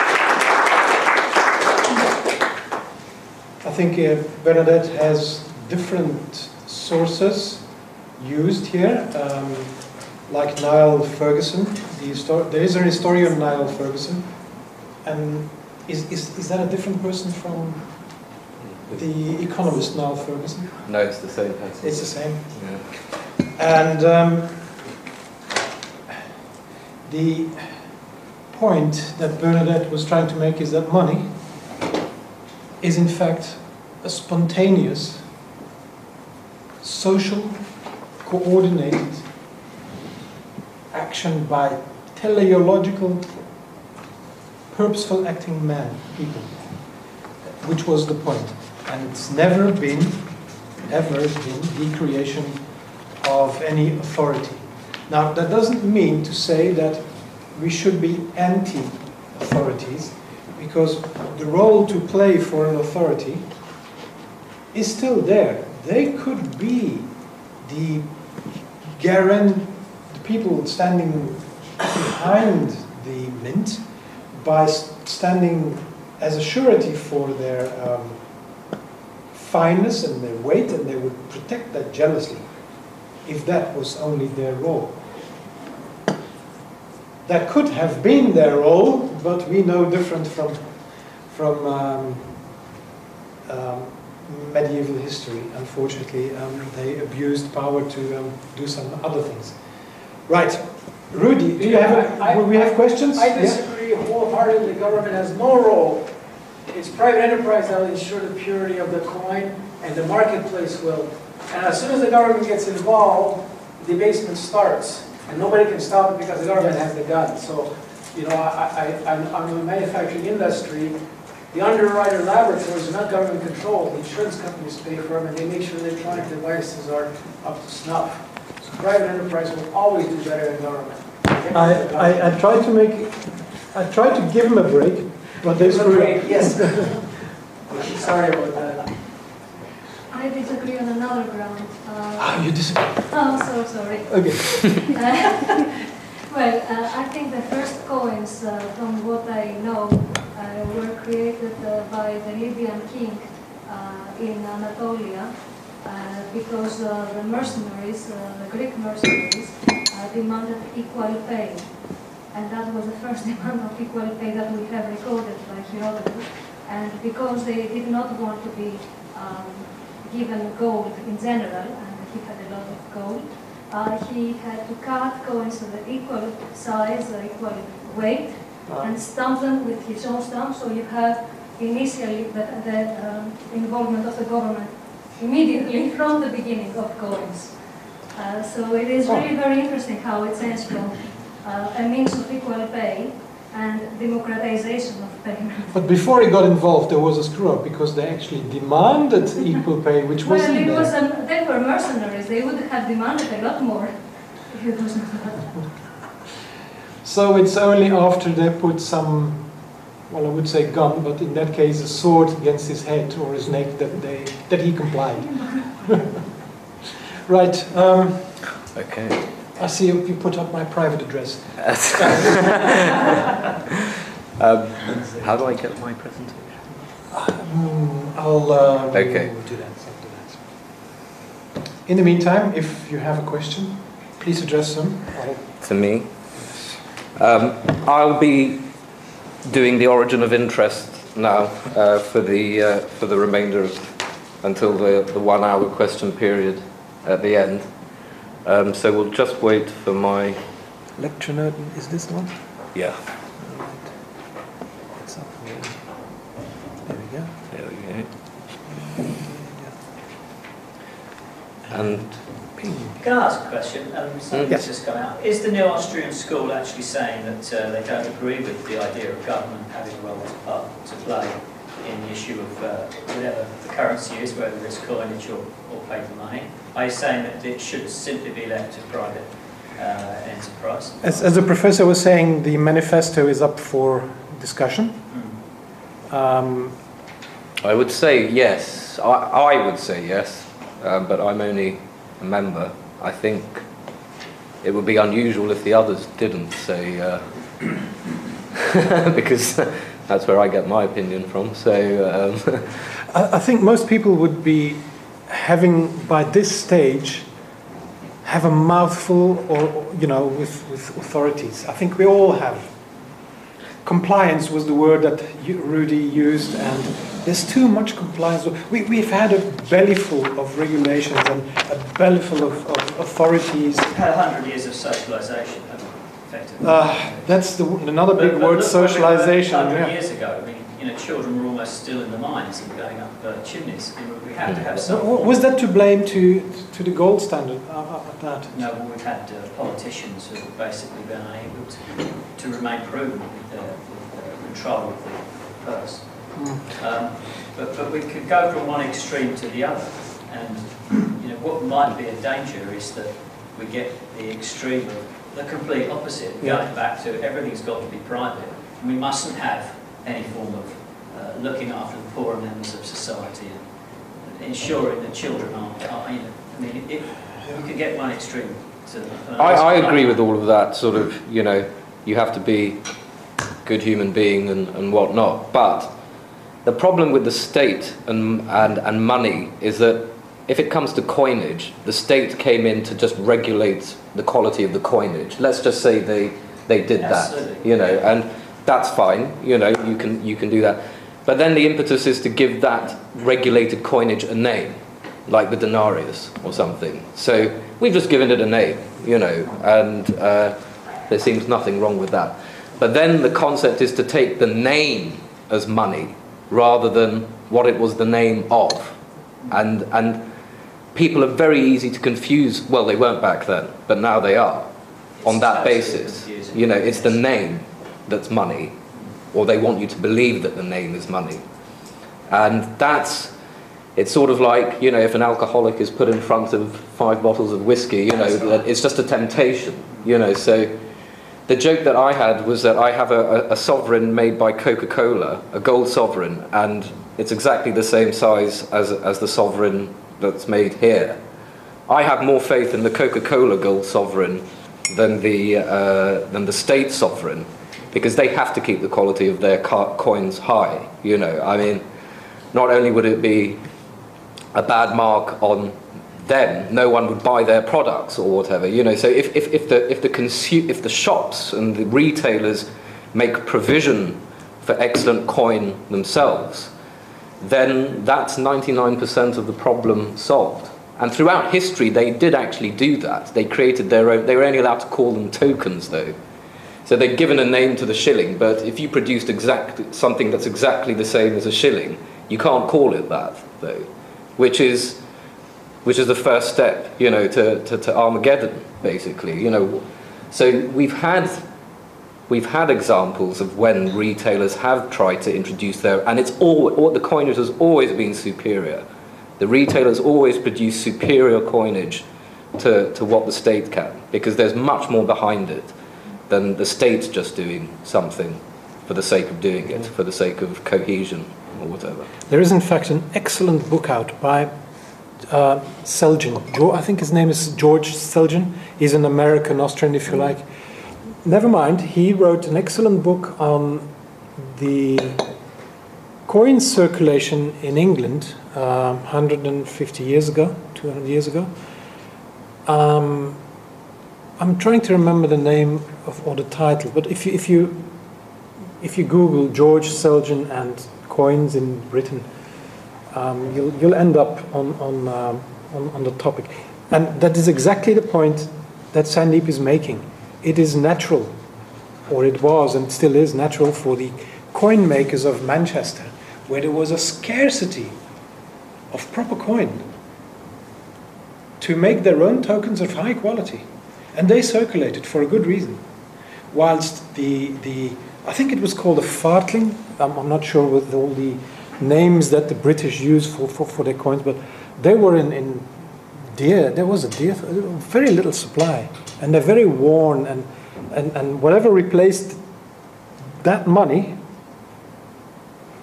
think uh, Bernadette has different sources used here, um, like Niall Ferguson. The there is a historian, Niall Ferguson. And is, is, is that a different person from the economist, Niall Ferguson? No, it's the same person. It's the same. Yeah. And um, the point that Bernadette was trying to make is that money is in fact a spontaneous, social, coordinated action by teleological, purposeful acting man, people, which was the point. And it's never been, ever been the creation of any authority. Now, that doesn't mean to say that we should be anti authorities, because the role to play for an authority is still there. They could be the guarant, the people standing behind the mint by standing as a surety for their um, fineness and their weight, and they would protect that jealously if that was only their role. That could have been their role, but we know different from, from um, um, medieval history. Unfortunately, um, they abused power to um, do some other things. Right, Rudy, do you have? I- I- will we have questions? I Yeah? disagree wholeheartedly. The government has no role. It's private enterprise that will ensure the purity of the coin, and the marketplace will. And as soon as the government gets involved, debasement starts, and nobody can stop it because the government has the gun. So, you know, I, I, I'm, I'm in the manufacturing industry. The underwriter laboratories are not government controlled. The insurance companies pay for them, and they make sure their electronic devices are up to snuff. So private enterprise will always do better than government. I, I, I tried to make, I tried to give them a break, but they screwed up. Yes. Sorry about that. I disagree on another ground. Uh, Ah, you disagree. oh, so sorry. Okay. well, uh, I think the first coins, uh, from what I know, uh, were created uh, by the Lydian king uh, in Anatolia uh, because uh, the mercenaries, uh, the Greek mercenaries, uh, demanded equal pay. And that was the first demand of equal pay that we have recorded by Herodotus. And because they did not want to be um, given gold in general, and he had a lot of gold, uh, he had to cut coins of the equal size, or equal weight, and stamp them with his own stamp. So you have initially the, the um, involvement of the government immediately from the beginning of coins. Uh, so it is really very interesting how it changed from uh, a means of equal pay and democratization of payment. But before he got involved, there was a screw up because they actually demanded equal pay, which Well, wasn't it was there. an, they were mercenaries. They would have demanded a lot more if it was not. So it's only after they put some, well, I would say gun, but in that case a sword against his head or his neck that they that he complied. right. Um, Okay. I see you, you put up my private address. um, how do I get my presentation? Hmm, I'll um, Okay. do that. Do that. In the meantime, if you have a question, please address them. I'll, To me. Um, I'll be doing the origin of interest now uh, for the uh, for the remainder of until the, the one hour question period at the end. Um, so we'll just wait for my lecture note. Is this one? yeah. It's up here. There we go. There we go. And. Can I ask a question? Um, something Mm. that's just come out. Is the New Austrian school actually saying that uh, they don't agree with the idea of government having a role to, uh, to play in the issue of uh, whatever the currency is, whether it's coinage or, or paper money? Are you saying that it should simply be left to private uh, enterprise? As, as the professor was saying, the manifesto is up for discussion. Mm. Um, I would say yes. I, I would say yes, um, but I'm only a member. I think it would be unusual if the others didn't say, uh, because that's where I get my opinion from. So, um, I, I think most people would be having, by this stage, have a mouthful or, you know, with, with authorities. I think we all have. Compliance was the word that Rudy used, and there's too much compliance. We, we've had a bellyful of regulations and a bellyful of, of authorities. We've had 100 years of socialisation, effectively? Uh, that's the, another big but word, look were socialisation. 100 Yeah. years ago, I mean, you know, children were almost still in the mines and going up uh, chimneys. I mean, we had to have some. Was that to blame to, to the gold standard uh, uh, at that? No, we've had uh, politicians who have basically been able to, to remain prudent with their, with their control of the purse. Um, but, but we could go from one extreme to the other. And you know, what might be a danger is that we get the extreme of the complete opposite, Yeah. going back to everything's got to be private. And we mustn't have any form of uh, looking after the poorer members of society and ensuring that children aren't, are, you know, I mean, it, we could get one extreme to the I, I agree with all of that sort of, you know, you have to be a good human being and, and whatnot. But the problem with the state and, and, and money is that if it comes to coinage, the state came in to just regulate the quality of the coinage. Let's just say they, they did that, you know, and that's fine, you know, you can, you can do that. But then the impetus is to give that regulated coinage a name, like the denarius or something. So we've just given it a name, you know, and uh, there seems nothing wrong with that. But then the concept is to take the name as money rather than what it was the name of. And, and people are very easy to confuse. Well, they weren't back then, but now they are. On that basis, confusing. you know, it's the name that's money, or they want you to believe that the name is money. And that's, it's sort of like, you know, if an alcoholic is put in front of five bottles of whiskey, you know, That's right. that it's just a temptation, you know. So the joke that I had was that I have a, a, sovereign made by Coca Cola, a gold sovereign, and it's exactly the same size as, as the sovereign that's made here. I have more faith in the Coca Cola gold sovereign than the, uh, than the state sovereign because they have to keep the quality of their co- coins high. You know, I mean, not only would it be a bad mark on them, no one would buy their products or whatever. You know, so if, if, if the if the consu- if the shops and the retailers make provision for excellent coin themselves, then that's 99% of the problem solved. And throughout history, they did actually do that. They created their own. They were only allowed to call them tokens, though. So they'd given a name to the shilling, but if you produced exact, something that's exactly the same as a shilling, you can't call it that, though, which is, which is the first step, you know, to, to, to Armageddon, basically. You know, so we've had, we've had examples of when retailers have tried to introduce their, and it's all, the coinage has always been superior. The retailers always produce superior coinage to, to what the state can, because there's much more behind it than the state just doing something for the sake of doing it, for the sake of cohesion or whatever. There is, in fact, an excellent book out by uh, Selgin. I think his name is George Selgin. He's an American Austrian, if you like. Never mind, he wrote an excellent book on the coin circulation in England um 150 years ago, 200 years ago. Um, I'm trying to remember the name of or the title, but if you if you if you Google George Selgin and coins in Britain, um, you'll you'll end up on on, um, on on the topic, and that is exactly the point that Sandeep is making. It is natural, or it was and still is natural for the coin makers of Manchester, where there was a scarcity of proper coin, to make their own tokens of high quality, and they circulated for a good reason. Whilst the the I think it was called a farthing. I'm, I'm not sure with all the names that the British use for, for, for their coins, but they were in, in dear, there was a dear, very little supply, and they're very worn, and, and, and whatever replaced that money